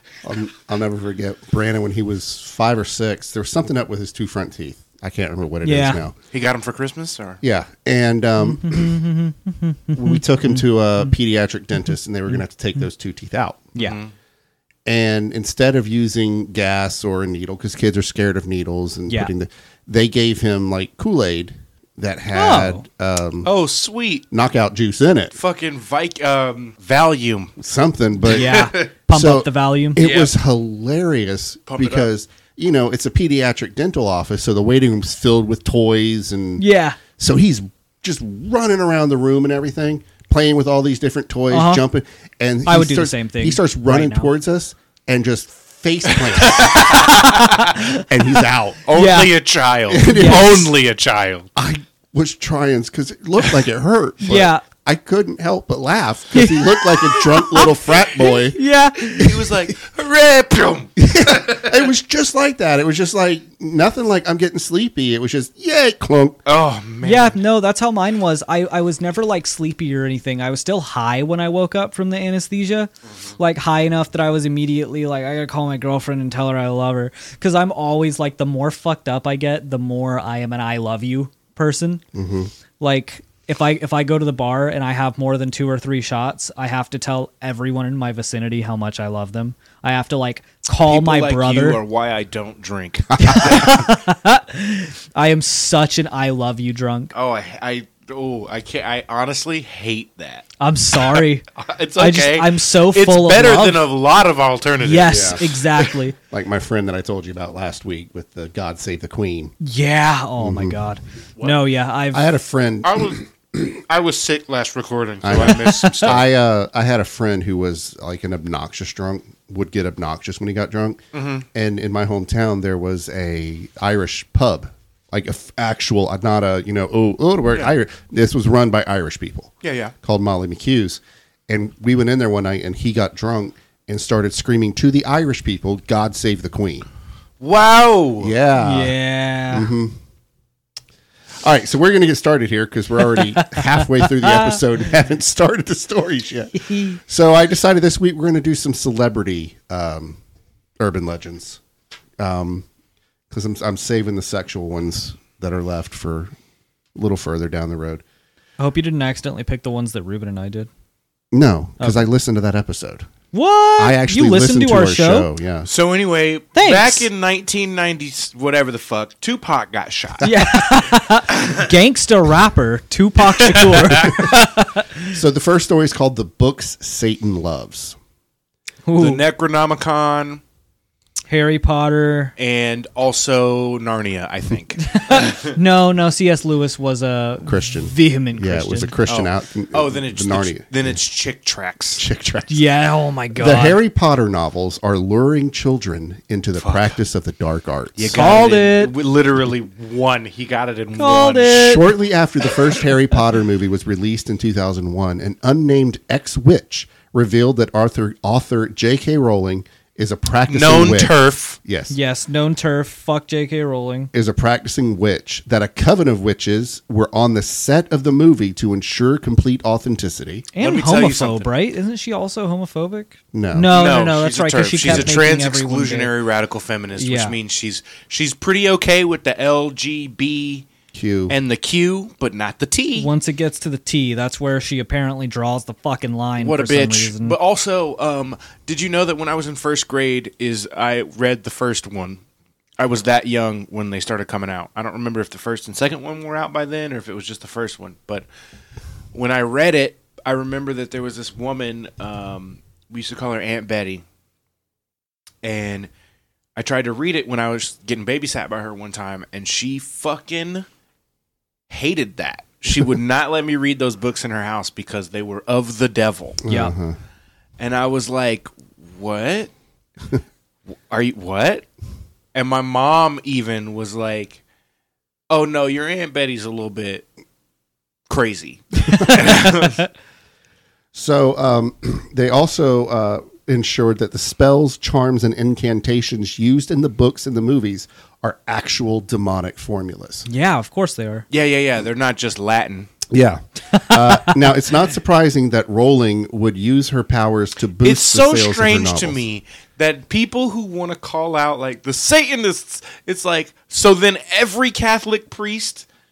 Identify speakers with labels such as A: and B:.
A: Um, I'll never forget Brandon when he was five or six. There was something up with his two front teeth. I can't remember what it is
B: Yeah.
A: now.
C: He got him for Christmas or
A: Yeah, and um,
B: Mm-hmm.
A: we took him to a pediatric dentist, and they were going to have to take those two teeth out.
B: Yeah.
A: And instead of using gas or a needle, because kids are scared of needles and
B: Yeah.
A: putting the, they gave him like Kool Aid that had um,
C: Oh, sweet.
A: knockout juice in it,
C: Fucking Vic um Valium.
A: something. But
B: Yeah. Pump
A: So
B: up the volume.
A: It
C: Yeah.
A: was hilarious
C: Pump it up.
A: because you know it's a pediatric dental office, so the waiting room's filled with toys and
B: yeah.
A: So he's just running around the room and everything, playing with all these different toys,
B: Uh-huh.
A: jumping. And he
B: I would do the same thing
A: He starts
B: right
A: running
B: now.
A: towards us and just face plants, and he's out.
C: Only a child.
B: Yes.
C: Only a child.
A: I was trying because it looked like it hurt. but
B: Yeah.
A: I couldn't help but laugh because he looked like a drunk little frat boy.
B: Yeah.
C: He was like, hooray, pum.
A: It was just like that. It was just like nothing. Like I'm getting sleepy. It was just yay clunk.
C: Oh, man.
B: Yeah, no, that's how mine was. I, I was never like sleepy or anything. I was still high when I woke up from the anesthesia,
C: Mm-hmm.
B: like high enough that I was immediately like, I gotta call my girlfriend and tell her I love her. Cause I'm always like, the more fucked up I get, the more I am an I love you person.
C: Mm-hmm.
B: Like, if I if I go to the bar and I have more than two or three shots, I have to tell everyone in my vicinity how much I love them. I have to like call
C: People
B: my
C: like
B: brother.
C: You are why I don't drink.
B: I am such an I love you drunk.
C: oh, I, I Oh, I can't. I honestly hate that.
B: I'm sorry.
C: It's okay.
B: I just- I'm so
C: it's
B: full of
C: better
B: love.
C: than a lot of alternatives.
B: yes,
A: Yeah.
B: exactly.
A: Like my friend that I told you about last week with the God Save the Queen.
B: Yeah. Oh my god. No. Yeah. I've.
A: Mm-hmm. I had a friend.
C: I was I was sick last recording, so
A: I know.
C: I missed some stuff.
A: I uh, I had a friend who was like an obnoxious drunk. Would get obnoxious when he got drunk.
C: Mm-hmm.
A: And in my hometown, there was a Irish pub, like a f- actual, uh, not a you know oh oh we're Irish. This was run by Irish people.
C: Yeah, yeah.
A: Called Molly McHugh's, and we went in there one night, and he got drunk and started screaming to the Irish people, "God save the Queen."
C: Wow.
A: Yeah.
B: yeah.
A: mm-hmm. All right, so we're going to get started here because we're already halfway through the episode and haven't started the stories yet. so I decided this week we're going to do some celebrity um, urban legends because I'm, I'm saving the sexual ones that are left for a little further down the road.
B: I hope you didn't accidentally pick the ones that Ruben and I did.
A: No, because I listened to that episode.
B: What?
A: I actually Oh.
B: you
A: Ah, listened,
B: listened,
A: to, our, show. Yeah.
C: So anyway,
B: Thanks.
C: back in 1990, whatever the fuck, Tupac got shot.
B: Yeah. Gangsta rapper Tupac Shakur.
A: So the first story is called "The Books Satan Loves."
C: The
B: Ooh,
C: Necronomicon
B: Harry Potter.
C: and also Narnia, I think.
B: No, no. C.S. Lewis was a
A: Christian.
B: vehement Christian.
A: Yeah, it was a Christian out.
C: oh, then it's
A: the Narnia.
C: then it's Chick Tracks.
A: chick track.
B: Yeah. Oh my god.
A: The Harry Potter novels are luring children into the practice of the dark arts.
B: Called it.
C: Literally one. He got it in
B: Called
C: one.
B: it.
A: Shortly after the first Harry Potter movie was released in 2001, an unnamed ex-witch revealed that Arthur author J.K. Rowling is a practicing
C: Known
A: witch.
C: turf.
A: Yes.
B: Yes. Known turf. Fuck J.K. Rowling.
A: Is a practicing witch that a coven of witches were on the set of the movie to ensure complete authenticity.
B: And
C: me tell you
B: homophobe,
C: something.
B: right? Isn't she also homophobic?
A: No.
B: No. No. No.
C: she's
B: that's
C: a
B: right. Because
C: turf.
B: she
C: she's
B: kept
C: a trans
B: making everyone gay.
C: exclusionary radical feminist,
B: Yeah.
C: which means she's she's pretty okay with the L, G, B,
A: Q.
C: and the Q, but not the T.
B: Once it gets to the T, that's where she apparently draws the fucking line.
C: what a
B: for some
C: bitch!
B: reason.
C: But also, um, did you know that when I was in first grade, is I read the first one. I was that young when they started coming out. I don't remember if the first and second one were out by then, or if it was just the first one. But when I read it, I remember that there was this woman. Um, we used to call her Aunt Betty, and I tried to read it when I was getting babysat by her one time, and she fucking hated that. She would not let me read those books in her house because they were of the devil.
B: yeah.
C: And I was like, "What? Are you what?" And my mom even was like, "Oh no, your aunt Betty's a little bit crazy."
A: So um, they also uh, ensured that the spells, charms, and incantations used in the books and the movies are actual demonic formulas.
B: Yeah. Of course they are.
C: Yeah, yeah, yeah. They're not just Latin.
A: Yeah. Uh, now it's not surprising that Rowling would use her powers to boost.
C: it's
A: the
C: so
A: sales of her
C: strange to
A: novels.
C: me that people who want to call out like the satanists it's like so then every catholic priest